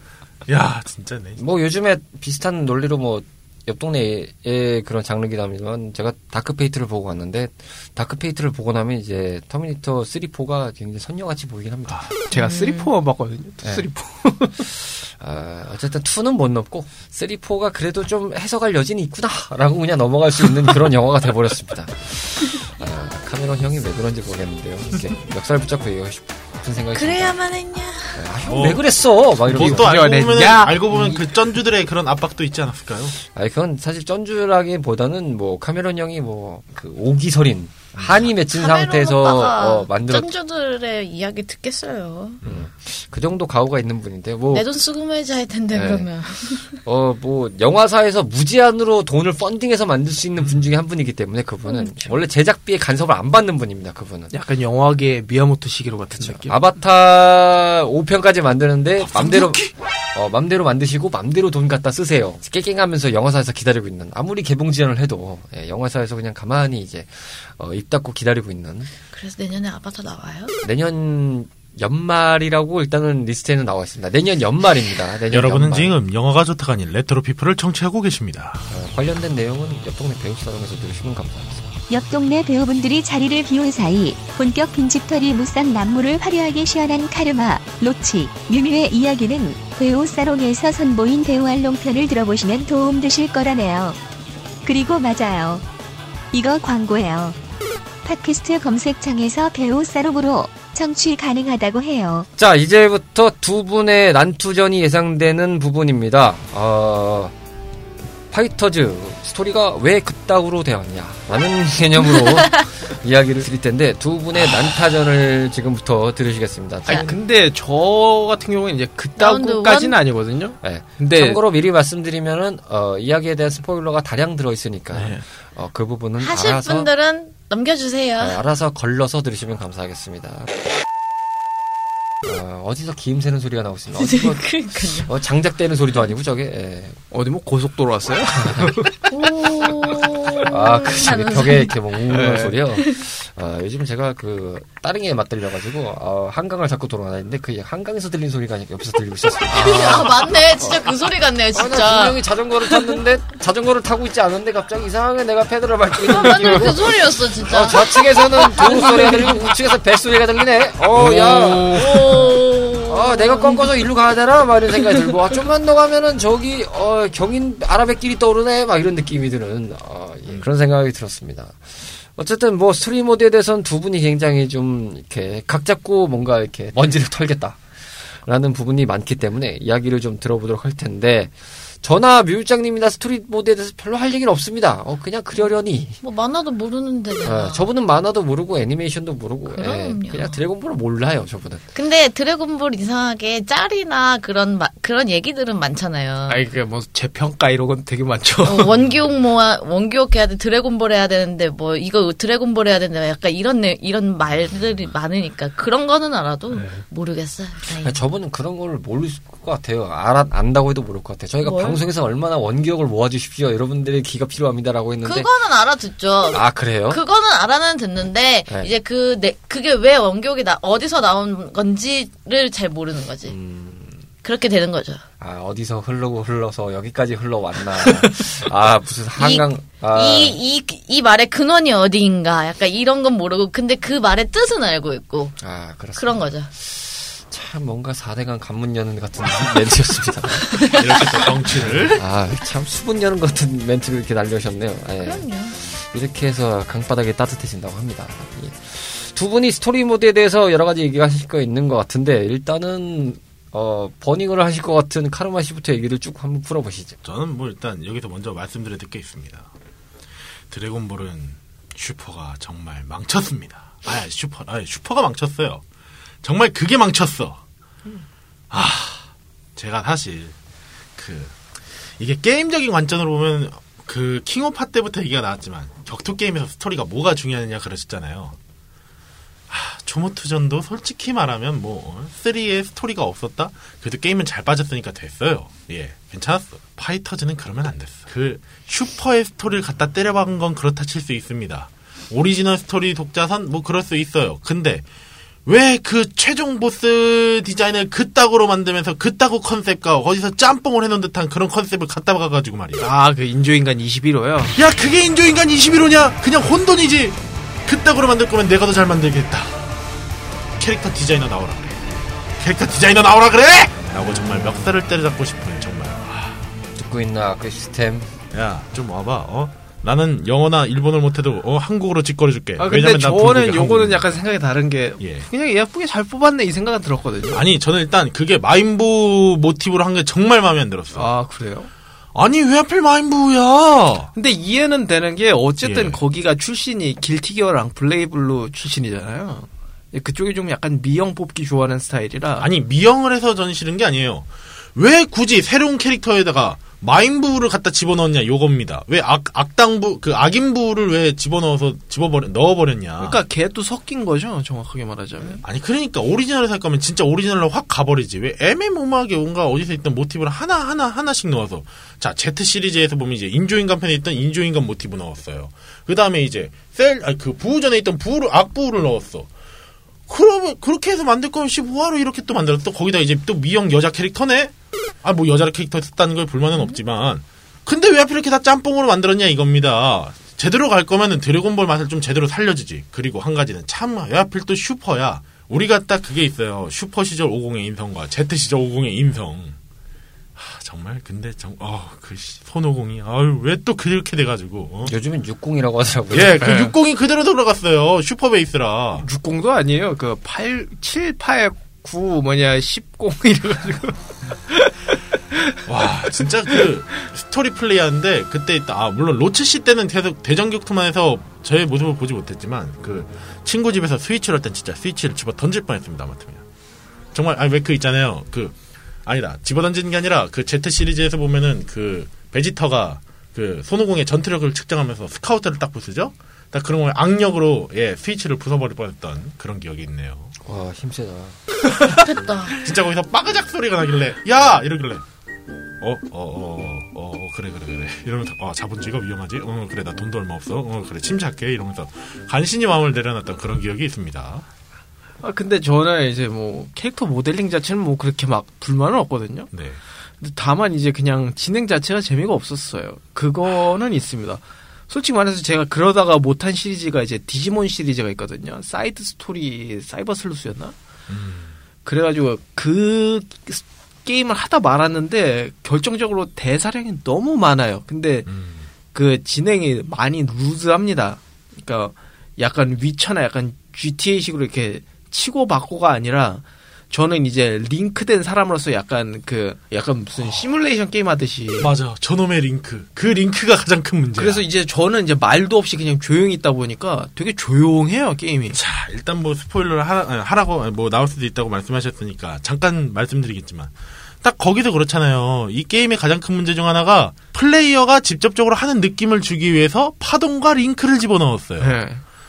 야, 진짜네. 뭐 요즘에 비슷한 논리로 뭐 옆 동네의 그런 장르기도 합니다만 제가 다크페이트를 보고 갔는데 다크페이트를 보고 나면 이제 터미네이터 3, 4가 굉장히 선녀같이 보이긴 합니다. 제가 3포만 봤거든요. 네. 3포. 아, 어쨌든 2는 못 넘고 3, 4가 그래도 좀 해석할 여지는 있구나라고 그냥 넘어갈 수 있는 그런 영화가 돼버렸습니다. 아, 카메론 형이 왜 그런지 모르겠는데요. 이렇게 멱살 붙잡고 얘기하고 싶은 생각이 그래야만 했냐? 듭니다. 아, 형 어. 왜 그랬어? 막 이러고. 뭐또 알고 야, 보면 야! 알고 보면 그 쩐주들의 그런 압박도 있지 않았을까요? 아니 그건 사실 쩐주라기보다는 뭐 카메론 형이 뭐 그 오기설인 한이 맺힌 상태에서 어, 만들었 쩐주들의 이야기 듣겠어요. 그 정도 가오가 있는 분인데 뭐 내 돈 쓰고 말자 할 텐데 네. 그러면. 어, 뭐, 영화사에서 무제한으로 돈을 펀딩해서 만들 수 있는 분 중에 한 분이기 때문에 그분은 그렇죠. 원래 제작비에 간섭을 안 받는 분입니다, 그분은. 약간 영화계 미야모토 시기로 같은 느낌. 아바타 5편까지 만드는데 맘대로 어, 맘대로 만드시고 맘대로 돈 갖다 쓰세요. 깨갱하면서 영화사에서 기다리고 있는 아무리 개봉 지연을 해도 예, 영화사에서 그냥 가만히 이제 어, 입 닫고 기다리고 있는 그래서 내년에 아바타 나와요? 내년 연말이라고 일단은 리스트에는 나와 있습니다. 내년 연말입니다. 내년 여러분은 연말. 지금 영화가 좋다가 아닌 레트로 피플을 청취하고 계십니다. 어, 관련된 내용은 옆 동네 배우 사롱에서 들으시면 감사하겠습니다. 옆 동네 배우분들이 자리를 비운 사이 본격 빈집털이 무쌍 남무를 화려하게 시연한 카르마, 로치, 유미의 이야기는 배우 사롱에서 선보인 배우 알롱편을 들어보시면 도움 되실 거라네요. 그리고 맞아요. 이거 광고예요. 팟캐스트 검색창에서 배우 사롱으로 청취 가능하다고 해요. 자, 이제부터 두 분의 난투전이 예상되는 부분입니다. 어, 파이터즈 스토리가 왜 그따구로 되었냐 라는 개념으로 이야기를 드릴 텐데 두 분의 난타전을 지금부터 들으시겠습니다. 아니 근데 저 같은 경우는 이제 그따구까지는 아니거든요. 네. 근데 참고로 미리 말씀드리면은 어, 이야기에 대한 스포일러가 다량 들어 있으니까 네. 어, 그 부분은 하실 알아서 분들은 넘겨주세요. 네, 알아서 걸러서 들으시면 감사하겠습니다. 어, 어디서 기임 새는 소리가 나고 있습니다. 어디 뭐 그러니까요. 어, 장작대는 소리도 아니고 저게 예. 어디 뭐 고속도로 왔어요? 아, 그 저기 벽에 이렇게 뭐 웅웅한 네. 소리요. 아, 요즘 제가 그 따릉이에 맞들려가지고 어, 한강을 자꾸 돌아다니는데 그 한강에서 들린 소리가 아니라 옆에서 들리고 있었습니다. 아, 맞네. 진짜 그 소리 같네요, 아, 나 진짜. 분명히 자전거를 탔는데 자전거를 타고 있지 않은데 갑자기 이상하게 내가 페달을 밟고 있는 맞네, 그 소리였어, 진짜. 어, 좌측에서는 도우 소리가 들리고 우측에서 뱃소리가 들리네. 어, 야. 오. 아, 내가 꺾어서 일로 가야 되나? 막 이런 생각이 들고, 아, 좀만 더 가면은 저기, 어, 경인 아라뱃길이 떠오르네? 막 이런 느낌이 드는, 그런 생각이 들었습니다. 어쨌든 뭐 스토리 모드에 대해서는 두 분이 굉장히 좀 이렇게 각 잡고 뭔가 이렇게 먼지를 털겠다. 라는 부분이 많기 때문에 이야기를 좀 들어보도록 할 텐데 저나 뮤일장님이나 스토리 모드에 대해서 별로 할 얘기는 없습니다. 어, 그냥 그러려니. 뭐 만화도 모르는데. 어, 저분은 만화도 모르고 애니메이션도 모르고 예, 그럼요. 그냥 드래곤볼을 몰라요 저분은. 근데 드래곤볼 이상하게 짤이나 그런 마- 그런 얘기들은 많잖아요. 아니 그뭐 재평가 이런 건 되게 많죠. 어, 원기옥 모아 원기옥 해야 돼 드래곤볼 해야 되는데 뭐 이거 드래곤볼 해야 되는데 약간 이런 내- 이런 말들이 많으니까 그런 거는 알아도 모르겠어요. 다행히. 아니, 저분은 그런 걸 모를 것 같아요. 알아, 안다고 해도 모를 것 같아요. 저희가 뭘? 방송에서 얼마나 원기억을 모아주십시오. 여러분들의 기가 필요합니다라고 했는데. 그거는 알아듣죠. 아, 그래요? 그거는 알아는 듣는데 네. 이제 그 내, 그게 왜 원기옥이 나, 어디서 나온 건지를 잘 모르는 거지. 음, 그렇게 되는 거죠. 아, 어디서 흘러고 흘러서 여기까지 흘러왔나. 아, 무슨 한강, 아, 이, 이, 이 말의 근원이 어디인가. 약간 이런 건 모르고, 근데 그 말의 뜻은 알고 있고. 아, 그렇습니다. 그런 거죠. 참 뭔가 4대강 관문 여는 같은 멘트였습니다. 이렇게 또 정치를 아, 참 수분 여는 같은 멘트를 이렇게 날려오셨네요. 예. 그럼요. 이렇게 해서 강바닥이 따뜻해진다고 합니다. 예. 두 분이 스토리 모드에 대해서 여러 가지 얘기하실 거 있는 것 같은데 일단은 어, 버닝을 하실 것 같은 카르마 씨부터 얘기를 쭉 한번 풀어보시죠. 저는 뭐 일단 여기서 먼저 말씀드려야 될 게 있습니다. 드래곤볼은 슈퍼가 정말 망쳤습니다. 아, 슈퍼, 아, 슈퍼가 망쳤어요. 정말 그게 망쳤어. 아, 제가 사실 그 이게 게임적인 관점으로 보면 그 킹오파 때부터 얘기가 나왔지만 격투 게임에서 스토리가 뭐가 중요하느냐 그러셨잖아요. 아, 초모투전도 솔직히 말하면 뭐 3에 스토리가 없었다? 그래도 게임은 잘 빠졌으니까 됐어요. 예, 괜찮았어. 파이터즈는 그러면 안 됐어. 그 슈퍼의 스토리를 갖다 때려박은 건 그렇다 칠 수 있습니다. 오리지널 스토리 독자선 뭐 그럴 수 있어요. 근데 왜 그 최종 보스 디자인을 그따구로 만들면서 그따구 컨셉과 어디서 짬뽕을 해놓은 듯한 그런 컨셉을 갖다 박아가지고 말이야. 아 그 인조인간 21호요. 야 그게 인조인간 21호냐? 그냥 혼돈이지. 그따구로 만들 거면 내가 더 잘 만들겠다. 캐릭터 디자이너 나오라 그래. 캐릭터 디자이너 나오라 그래! 라고 정말 멱살을 때려잡고 싶은 정말. 아, 듣고 있나 그 시스템. 야, 좀 와봐. 어? 나는 영어나 일본어를 못해도 어, 한국어로 짓거려줄게. 아 근데 왜냐면 난 저는 요거는. 약간 생각이 다른 게 예. 그냥 예쁘게 잘 뽑았네 이 생각은 들었거든요. 아니 저는 일단 그게 마인부 모티브로 한 게 정말 마음에 안 들었어. 아 그래요? 아니 왜 하필 마인부야? 근데 이해는 되는 게 어쨌든 예. 거기가 출신이 길티기어랑 블레이블루 출신이잖아요. 그쪽이 좀 약간 미영 뽑기 좋아하는 스타일이라 아니 미영을 해서 저는 싫은 게 아니에요. 왜 굳이 새로운 캐릭터에다가 마인부를 갖다 집어넣었냐 요겁니다. 왜 악, 악당부 그 악인부를 왜 집어넣어서 집어버려 넣어버렸냐. 그러니까 걔도 섞인 거죠 정확하게 말하자면. 아니 그러니까 오리지널을 살 거면 진짜 오리지널로 확 가버리지. 왜 애매모호하게 뭔가 어디서 있던 모티브를 하나 하나 하나씩 넣어서 자 Z 시리즈에서 보면 이제 인조인간 편에 있던 인조인간 모티브 넣었어요. 그 다음에 이제 셀 아니 그 부우전에 있던 부를 악부를 넣었어. 그러면 그렇게 해서 만들 거면 15화로 이렇게 또 만들었어. 거기다 이제 또 미영 여자 캐릭터네. 아 뭐 여자 캐릭터 썼다는 걸 불만은 없지만 근데 왜 하필 이렇게 다 짬뽕으로 만들었냐 이겁니다. 제대로 갈 거면은 드래곤볼 맛을 좀 제대로 살려주지. 그리고 한 가지는 참 왜 하필 또 슈퍼야. 우리가 딱 그게 있어요. 슈퍼 시절 50의 인성과 Z 시절 50의 인성. 하, 정말 근데 정, 어, 그 씨, 손오공이 아유 왜 또 그렇게 돼가지고. 어? 요즘엔 60이라고 하더라고요. 예, 그 60이 그대로 들어갔어요. 슈퍼 베이스라. 60도 아니에요. 그 8, 7, 8, 9 뭐냐 10, 0 이래가지고 와, 진짜 그 스토리 플레이 하는데 그때 있다. 아, 물론 로츠 씨 때는 계속 대전 격투만 해서 저의 모습을 보지 못했지만 그 친구 집에서 스위치를 할 땐 진짜 스위치를 집어 던질 뻔했습니다. 아무튼 정말 아니 왜 그 있잖아요. 그 아니다. 집어 던지는 게 아니라 그 Z 시리즈에서 보면은 그 베지터가 그 손오공의 전투력을 측정하면서 스카우트를 딱 부수죠. 딱 그런 걸 악력으로 예 스위치를 부숴버릴 뻔했던 그런 기억이 있네요. 와 힘세다. 됐다. 진짜 거기서 빠그작 소리가 나길래 야 이러길래 어어 어 어 그래 그래 그래 이러면서 어 자본주의가 위험하지 어 그래 나 돈도 얼마 없어 어 그래 침착해 이러면서 간신히 마음을 내려놨던 그런 기억이 있습니다 아 근데 저는 이제 뭐 캐릭터 모델링 자체는 뭐 그렇게 막 불만은 없거든요. 네 근데 다만 이제 그냥 진행 자체가 재미가 없었어요. 그거는 있습니다. 솔직히 말해서 제가 그러다가 못한 시리즈가 이제 디지몬 시리즈가 있거든요. 사이드 스토리 사이버 슬루스였나? 그래가지고 그 스- 게임을 하다 말았는데 결정적으로 대사량이 너무 많아요. 근데 음. 그 진행이 많이 루즈합니다. 그러니까 약간 위쳐나 약간 GTA식으로 이렇게 치고 받고가 아니라 저는 이제 링크된 사람으로서 약간 그 약간 무슨 시뮬레이션 게임 하듯이 맞아. 저놈의 링크. 그 링크가 가장 큰 문제야. 그래서 이제 저는 이제 말도 없이 그냥 조용히 있다 보니까 되게 조용해요 게임이. 자, 일단 뭐 스포일러를 하라, 아니, 하라고 뭐 나올 수도 있다고 말씀하셨으니까 잠깐 말씀드리겠지만 딱 거기서 그렇잖아요. 이 게임의 가장 큰 문제 중 하나가 플레이어가 직접적으로 하는 느낌을 주기 위해서 파동과 링크를 집어넣었어요. 네.